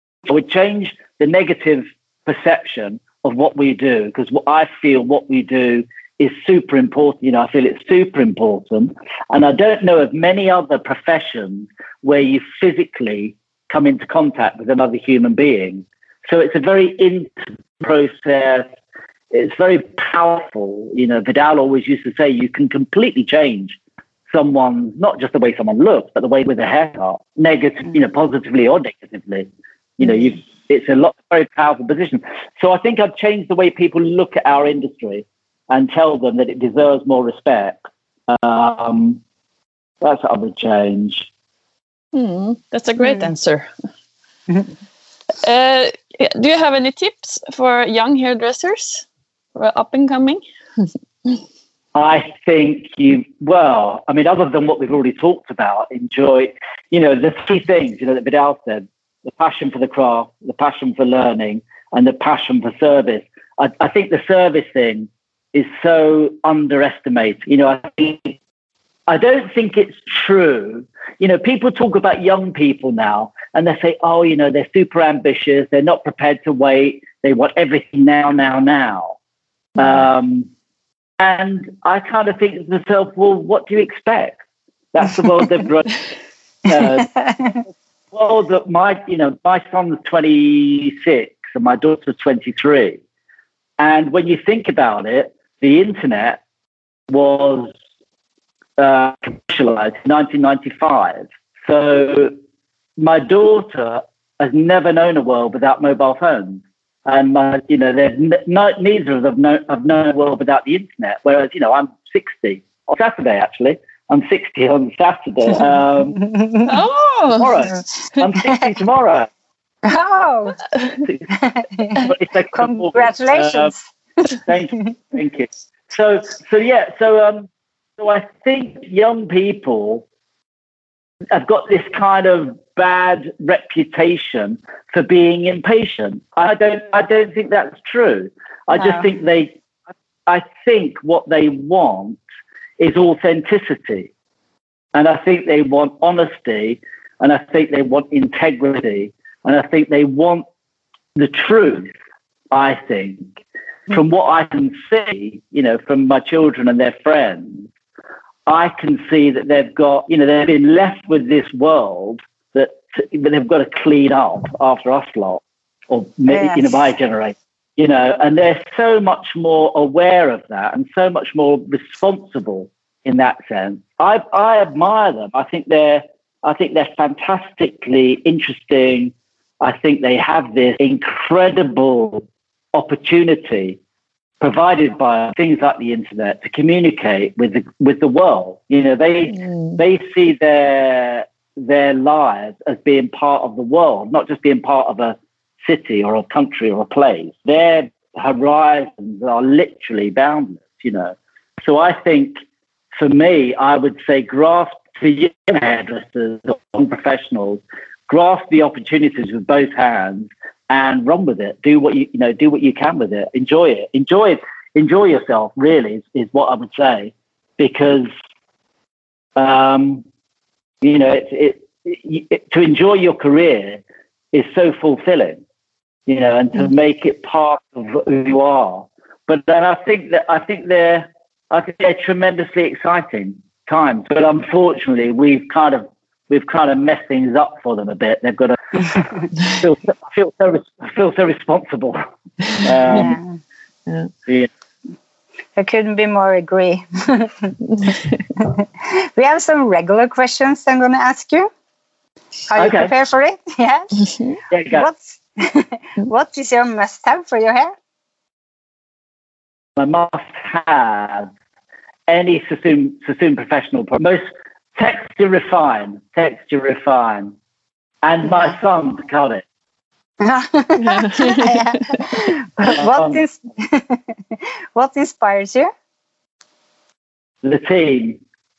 I would change the negative perception of what we do because what I feel what we do is super important. You know, I feel it's super important, and I don't know of many other professions where you physically come into contact with another human being. So it's a very intimate process. It's very powerful. You know, Vidal always used to say you can completely change someone, not just the way someone looks, but the way with a haircut, negative, you know, positively or negatively. You know, you it's a lot very powerful position. So I think I've changed the way people look at our industry and tell them that it deserves more respect. Um, that's what I would change. Mm, that's a great mm. answer. uh, do you have any tips for young hairdressers, up and coming? I think you, well, I mean, other than what we've already talked about, enjoy, you know, the three things, you know, that Vidal said the passion for the craft, the passion for learning, and the passion for service. I, I think the service thing is so underestimated. You know, I think, I don't think it's true. You know, people talk about young people now and they say, oh, you know, they're super ambitious. They're not prepared to wait. They want everything now, now, now. Um, and I kind of think to myself, well, what do you expect? That's the world they've run. Uh, well, that my, you know, my son's 26 and my daughter's 23. And when you think about it, the internet was uh, commercialized in 1995. So my daughter has never known a world without mobile phones. And my, you know, they've n- no, neither of them know, have known a world without the internet. Whereas, you know, I'm 60 on Saturday actually. I'm 60 on Saturday. Um, Oh, tomorrow. I'm 60 tomorrow. Oh, It's like- congratulations. Uh, thank you, thank you. So, so yeah, so um, so I think young people have got this kind of bad reputation for being impatient. I don't, I don't think that's true. I No. just think they, I think what they want is authenticity, and I think they want honesty, and I think they want integrity, and I think they want the truth. I think hmm. from what I can see, you know, from my children and their friends, I can see that they've got, you know, they've been left with this world they've got to clean up after us lot, or maybe, you know, Yes. my generation, you know, and they're so much more aware of that and so much more responsible in that sense. I, I admire them. I think they're, I think they're fantastically interesting. I think they have this incredible opportunity provided by things like the internet to communicate with the with the world. You know, they Mm. they see their their lives as being part of the world, not just being part of a city or a country or a place. Their horizons are literally boundless, you know. So I think for me, I would say grasp for young hairdressers young professionals, grasp the opportunities with both hands and run with it. Do what you you know, do what you can with it. Enjoy it. Enjoy it. Enjoy yourself. Really is, is what I would say, because um, you know it, it, to enjoy your career is so fulfilling. You know, and to make it part of who you are. But then I think that I think they're I think they're tremendously exciting times. But unfortunately, we've kind of we've kind of messed things up for them a bit. They've got to feel so, feel so feel so responsible. Um, Yeah. yeah. I couldn't be more agree. we have some regular questions I'm going to ask you. Are you Okay. prepared for it? Mm-hmm. Yeah. Yeah. What's what is your must-have for your hair? I must have any Sassoon, Sassoon professional product. Most texture refine, texture refine. And my mm-hmm. son cut it. what, is, what inspires you? The team